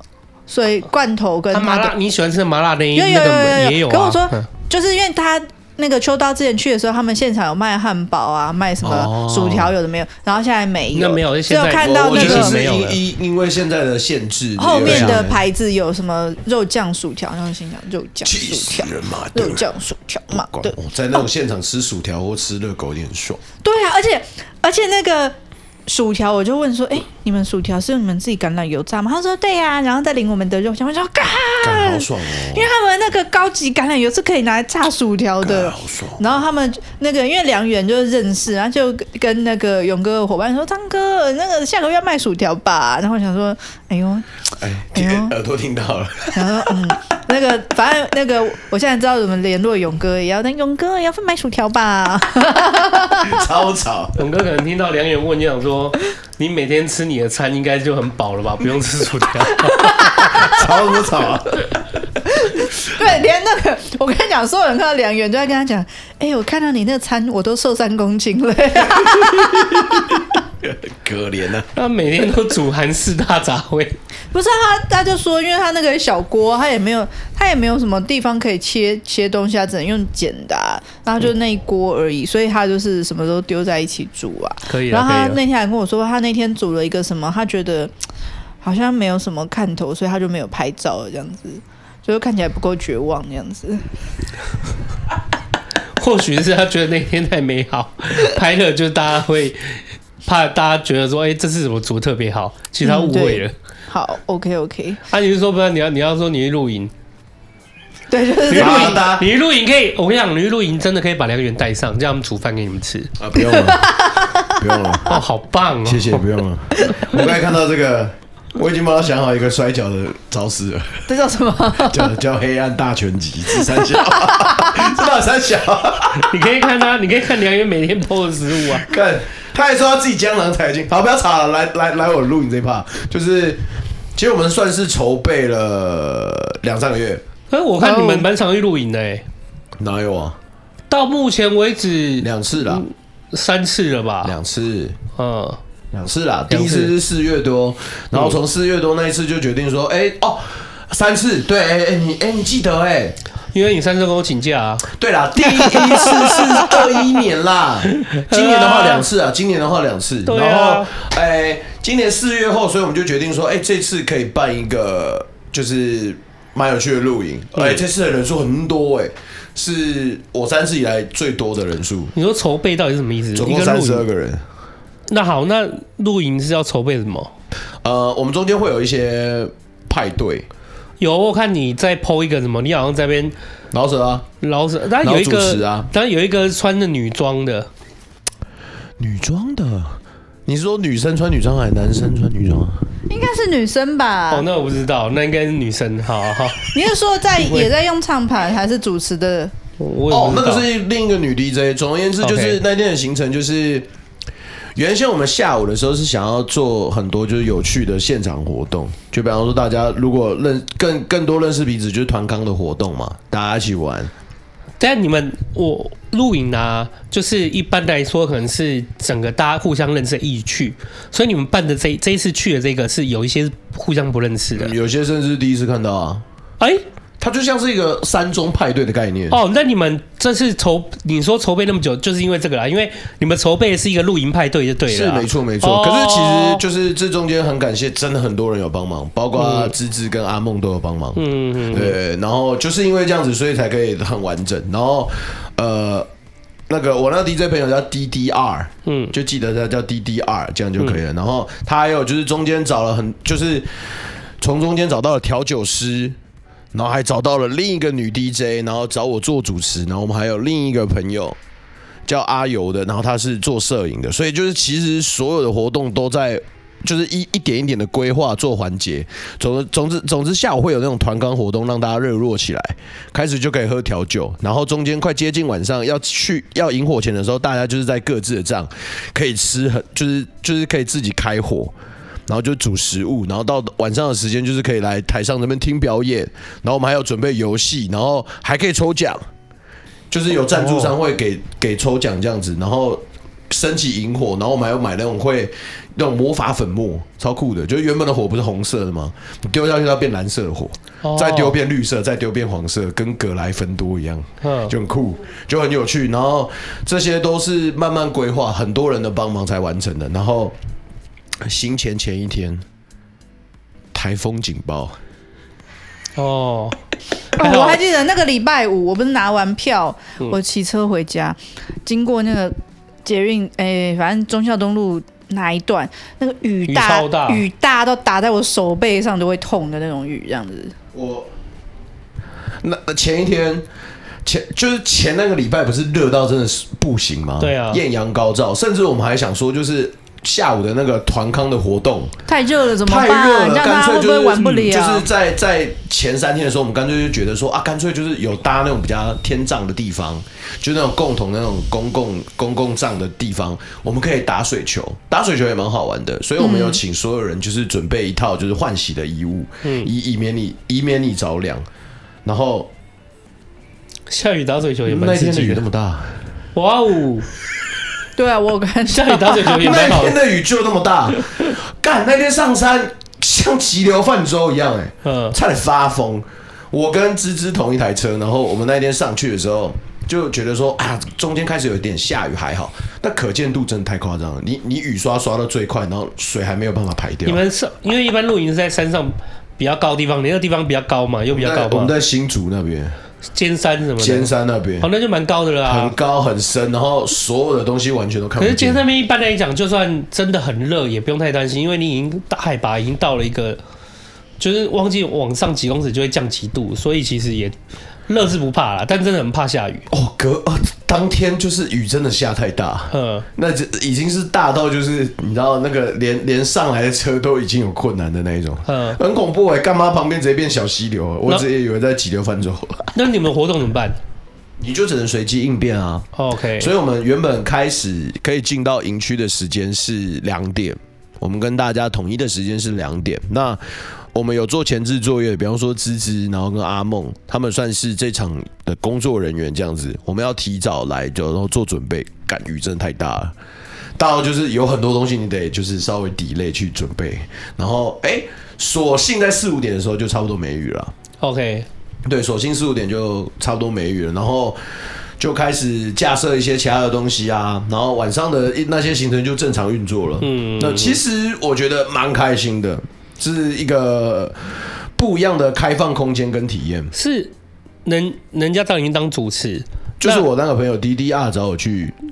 所以罐头跟他麻那辣个你喜欢吃的麻辣那一有有那有个有也有啊。可我说嗯就是因为他。那个秋刀之前去的时候，他们现场有卖汉堡啊，卖什哦么薯条，有的没有，然后现在没有，那没有只现有在看我到我那觉个得是是没有因了因因为现在的限制，后面对的啊牌子有什么肉酱薯条，然后心想肉酱气薯死条，人嘛，对肉酱薯条嘛，管对我在那种现场吃薯条或吃热狗也很爽。对啊，而且而且那个薯条，我就问说，哎、你们薯条是你们自己橄榄油炸吗？他说对呀、然后再淋我们的肉酱，我说嘎，干好爽哦因为他们那个高级橄榄油是可以拿来炸薯条的干好爽。然后他们那个因为梁远就认识，然后就跟那个勇哥的伙伴说，张哥，那个下个月要卖薯条吧。然后我想说，哎呦，哎，哎呦听耳朵听到了，然后嗯， 那个反正那个，我现在知道怎么联络勇哥，也要那勇哥也要去买薯条吧。超吵。勇哥可能听到梁远问，就想说：“你每天吃你的餐应该就很饱了吧？不用吃 薯条。吵什么吵啊？对，连那个我跟你讲，所有人看到梁远就在跟他讲，哎、我看到你那个餐，我都瘦三公斤了。 可怜啊！”他每天都煮韩式大杂烩，不是他，他就说，因为他那个小锅，他也没有，他也没有什么地方可以切切东西，他只能用剪的、啊，然后就那一锅而已，所以他就是什么都丢在一起煮啊。可以然了，后可他以了。那天还跟我说，他那天煮了一个什么，他觉得嘖好像没有什么看头，所以他就没有拍照了，这样子，就是看起来不够绝望这样子。或许是他觉得那天太美好，拍了就大家会怕大家觉得说：“哎、这次怎么煮得特别好？”其实他误会嗯了。好，OK OK，啊，你是说不要你要你要说你去露营，对，就是你这去样露好营的，你去露营可以，我跟你讲，你去露营真的可以把梁远带上，这样我们煮饭给你们吃。啊，不用了，不用了。哦，好棒哦！谢谢，不用了。我刚才看到这个，我已经帮他想好一个摔跤的招式了，这叫什么？ 叫叫黑暗大拳击，是三小， 是大三小。你可以看他，你可以看梁远每天 PO 的食物啊。看，他还说他自己江郎才尽。好，不要吵了，来来来，我录你这一趴。就是，其实我们算是筹备了两三个月，哎，我看你们蛮常去露营的、哎。哪有啊？到目前为止哦两次啦，三次了吧？两次。嗯，两次啦，第啊两一次次是四月多，然后从四月多那一次就决定说，哎、哦，三次，对，哎、哎你哎、你记得哎、因为你三次跟我请假啊，对啦，第一次是二一年啦，今年的话两次啊，今年的话两次，对啊然后哎、今年四月后，所以我们就决定说，哎、这次可以办一个就是蛮有趣的露营，哎、这次的人数很多哎、是我三次以来最多的人数，你说筹备到底是什么意思？总一共个三露十二营。个人。那好，那露营是要筹备什么？呃，我们中间会有一些派对，有，我看你在 PO 一个什么，你好像在那边老舍啊，老是，当然有一然后主持个，啊当然有一个穿着女装的，女装的，你是说女生穿女装还是男生穿女装啊？应该是女生吧？啊哦，那我不知道，那应该是女生，好好，好 你是说在也在用唱盘，还是主持的？我哦也，不那知道个是另一个女 DJ。总而言之，就是 OK 那天的行程就是。原先我们下午的时候是想要做很多就是有趣的现场活动，就比方说大家如果认更更多认识彼此，就是团康的活动嘛，大家一起玩。但你们我露营啊，就是一般来说可能是整个大家互相认识的一起去，所以你们办的这这一次去的这个是有一些是互相不认识的。有些甚至第一次看到啊，哎、它就像是一个山中派对的概念。哦，那你们这次筹你说筹备那么久，就是因为这个啦，因为你们筹备是一个露营派对就对了是啦，没错没错。哦可是其实就是这中间很感谢，真的很多人有帮忙，包括芝芝跟阿梦都有帮忙。嗯嗯，嗯嗯对，然后就是因为这样子，所以才可以很完整。然后呃，那个我那个 DJ 朋友叫 DDR，嗯就记得他叫 DDR，这样就可以了。然后他还有就是中间找了很，就是从中间找到了调酒师。然后还找到了另一个女 DJ，然后找我做主持，然后我们还有另一个朋友，叫阿尤的，然后他是做摄影的，所以就是其实所有的活动都在。就是一一点一点的规划做环节，总总之总之下午会有那种团康活动，让大家热络起来。开始就可以喝调酒，然后中间快接近晚上要去要引火前的时候，大家就是在各自的帐可以吃很就是就是可以自己开火，然后就煮食物，然后到晚上的时间就是可以来台上那边听表演，然后我们还有准备游戏，然后还可以抽奖，就是有赞助商会给给抽奖这样子，然后升起引火，然后我们还有买那种会那种魔法粉末，超酷的。就是原本的火不是红色的吗？你丢下去它变蓝色的火，哦再丢变绿色，再丢变黄色，跟格莱芬多一样，嗯就很酷，就很有趣。然后这些都是慢慢规划，很多人的帮忙才完成的。然后行前前一天，台风警报。哦，哦，还好嗯我还记得那个礼拜五，我不是拿完票，我骑车回家，经过那个捷运，哎，反正忠孝东路那一段，那个雨大雨超大雨大到打在我手背上都会痛的那种雨，这样子。我那那前一天。前就是前那个礼拜不是热到真的是不行吗？对啊艳阳高照，甚至我们还想说，就是下午的那个团康的活动太热了，怎么太办？热这了，样大干家脆会不就是嗯会玩不啊了？就是在在前三天的时候，我们干脆就觉得说啊，干脆就是有搭那种比较天帐的地方，就那种共同的那种公共公共帐的地方，我们可以打水球，打水球也蛮好玩的。所以我们有请所有人就是准备一套就是换洗的衣物，嗯以以免你以免你着凉。然后下雨打水球也蛮那刺天的激雨那的。么大，哇哦，对啊，我有看下雨打水球也 蛮那好天的。的雨就那么 大，干那天上山像急流泛舟一样、哎。嗯，差点发疯。我跟芝芝同一台车，然后我们那天上去的时候就觉得说啊，中间开始有一点下雨还好，但可见度真的太夸张了。你你雨刷刷到最快，然后水还没有办法排掉。你们是因为一般露营是在山上比较高的地方，你那个地方比较高嘛，又比我较们在高我嘛们，在新竹那边，尖山什么的。尖山那边哦，那就蛮高的了很啊。高很深，然后所有的东西完全都看不可是见。尖山那边一般来讲，就算真的很热，也不用太担心，因为你已经大海拔已经到了一个，就是忘记往上几公尺就会降几度，所以其实也热是不怕啦，但真的很怕下雨。哦，隔哦，当天就是雨真的下太大。嗯，那这已经是大到就是你知道那个连连上来的车都已经有困难的那一种，嗯很恐怖哎、干嘛旁边直接变小溪流了？我那直接以为在急流泛舟，那你们活动怎么办你就只能随机应变啊。 ？OK，所以我们原本开始可以进到营区的时间是两点，我们跟大家统一的时间是两点。那我们有做前置作业，比方说芝芝，然后跟阿梦，他们算是这场的工作人员这样子。我们要提早来，就然后做准备。赶雨真的太大了，大到就是有很多东西你得就是稍微 delay 去准备。然后哎、所幸在四五点的时候就差不多没雨了。 OK，对，索性四五点就差不多没雨了，然后就开始架设一些其他的东西啊，然后晚上的一那些行程就正常运作了。嗯，那其实我觉得蛮开心的，是一个不一样的开放空间跟体验。是人人家当已经当主持，就是那我那个朋友 DDR 找我去